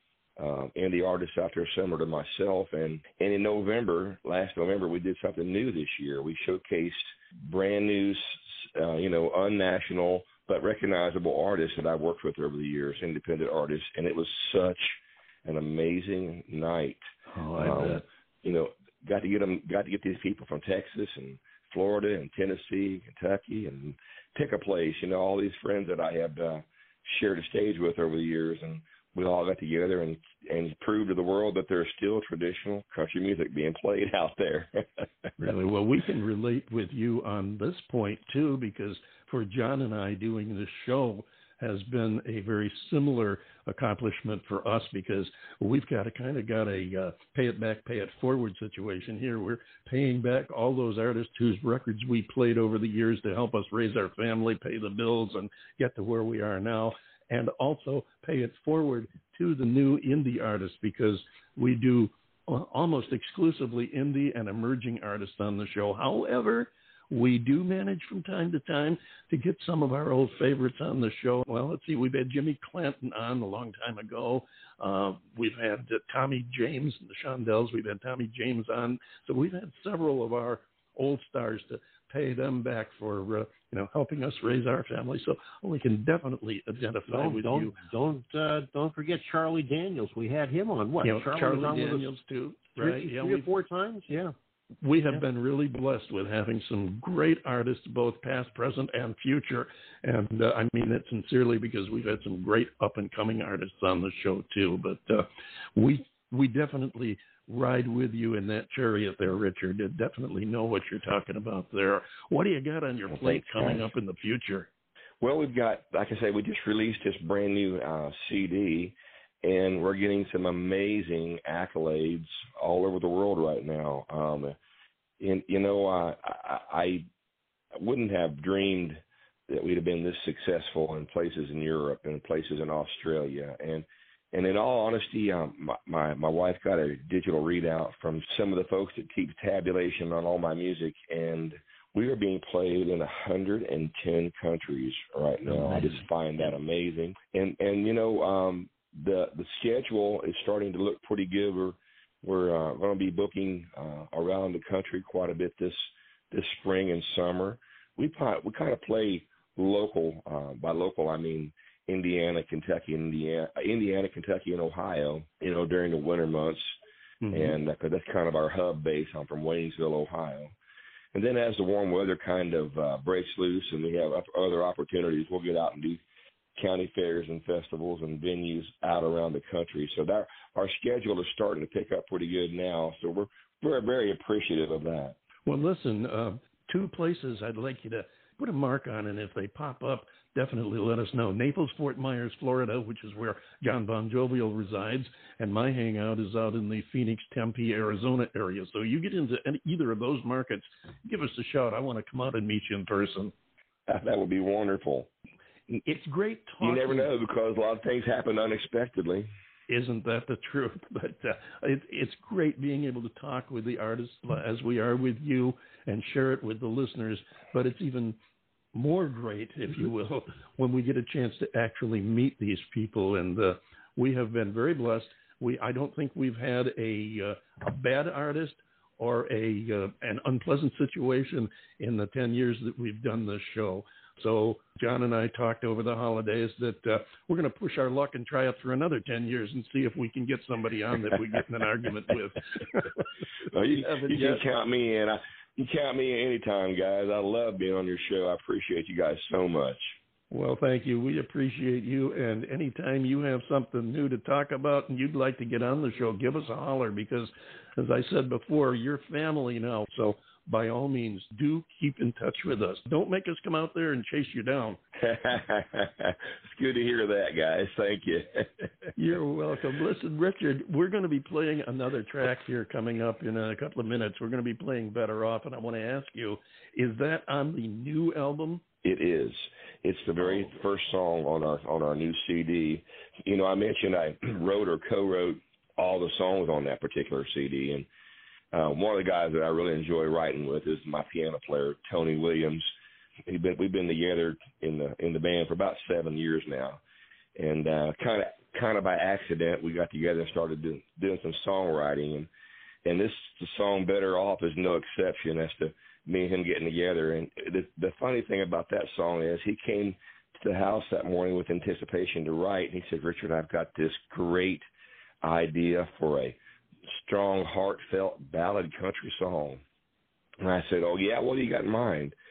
uh, indie artists out there similar to myself. And and in November, last November, we did something new this year. We showcased brand new, uh, you know, unnational but recognizable artists that I've worked with over the years, independent artists, and it was such an amazing night. Oh, I um, bet. You know, got to get them, got to get these people from Texas and Florida and Tennessee, Kentucky, and pick a place. You know, all these friends that I have uh, shared a stage with over the years, and we all got together and and proved to the world that there's still traditional country music being played out there. really well, we can relate with you on this point too, because for John and I doing this show has been a very similar accomplishment for us because we've got a kind of got a uh, pay it back, pay it forward situation here. We're paying back all those artists whose records we played over the years to help us raise our family, pay the bills, and get to where we are now and also pay it forward to the new indie artists because we do almost exclusively indie and emerging artists on the show. However, we do manage from time to time to get some of our old favorites on the show. Well, let's see, we've had Jimmy Clanton on a long time ago. Uh, we've had uh, Tommy James and the Shondells. We've had Tommy James on. So we've had several of our old stars to pay them back for uh, you know helping us raise our family. So we can definitely identify don't, with don't, you. Don't uh, don't forget Charlie Daniels. We had him on what? You know, Charlie, Charlie Daniels too, three, right? yeah, three or four times. Yeah. We have yeah. been really blessed with having some great artists, both past, present, and future. And uh, I mean it sincerely because we've had some great up and coming artists on the show too. But uh, we we definitely ride with you in that chariot there, Richard. I definitely know what you're talking about there. What do you got on your well, plate thanks, coming guys. up in the future? Well, we've got, like I say, we just released this brand new uh, CD, and we're getting some amazing accolades all over the world right now. Um, and you know, uh, I, I wouldn't have dreamed that we'd have been this successful in places in Europe and places in Australia, and and in all honesty, um, my, my my wife got a digital readout from some of the folks that keep tabulation on all my music, and we are being played in 110 countries right now. I just find that amazing. And and you know, um, the the schedule is starting to look pretty good. We're we're uh, going to be booking uh, around the country quite a bit this this spring and summer. We we kind of play local. Uh, by local, I mean Indiana, Kentucky, Indiana, Indiana, Kentucky, and Ohio. You know, during the winter months, mm-hmm. and uh, that's kind of our hub base. I'm from Waynesville, Ohio. And then as the warm weather kind of uh, breaks loose and we have other opportunities, we'll get out and do county fairs and festivals and venues out around the country. So that our schedule is starting to pick up pretty good now. So we're we're very appreciative of that. Well, listen, uh, two places I'd like you to put a mark on, and if they pop up, definitely let us know. Naples, Fort Myers, Florida, which is where John Bon Jovial resides, and my hangout is out in the Phoenix, Tempe, Arizona area. So you get into any, either of those markets, give us a shout. I want to come out and meet you in person. That would be wonderful. It's great talking. You never know because a lot of things happen unexpectedly. Isn't that the truth? But uh, it, it's great being able to talk with the artists as we are with you and share it with the listeners. But it's even more great, if you will, when we get a chance to actually meet these people. And uh, we have been very blessed. We I don't think we've had a, uh, a bad artist or a uh, an unpleasant situation in the 10 years that we've done this show. So John and I talked over the holidays that uh, we're going to push our luck and try it for another 10 years and see if we can get somebody on that we get in an argument with. well, you, you can count me in. I, you count me anytime, guys. I love being on your show. I appreciate you guys so much. Well, thank you. We appreciate you. And anytime you have something new to talk about and you'd like to get on the show, give us a holler because, as I said before, you're family now. So by all means, do keep in touch with us. Don't make us come out there and chase you down. it's good to hear that, guys. Thank you. You're welcome. Listen, Richard, we're going to be playing another track here coming up in a couple of minutes. We're going to be playing Better Off, and I want to ask you, is that on the new album? It is. It's the very oh. first song on our on our new CD. You know, I mentioned I wrote or co-wrote all the songs on that particular CD, and uh, one of the guys that I really enjoy writing with is my piano player Tony Williams. He been, we've been together in the in the band for about seven years now, and uh, kind of kind of by accident, we got together and started doing, doing some songwriting, and and this the song "Better Off" is no exception as to me and him getting together. And the the funny thing about that song is he came to the house that morning with anticipation to write, and he said, "Richard, I've got this great idea for a strong, heartfelt ballad country song." And I said, "Oh yeah, what do you got in mind?"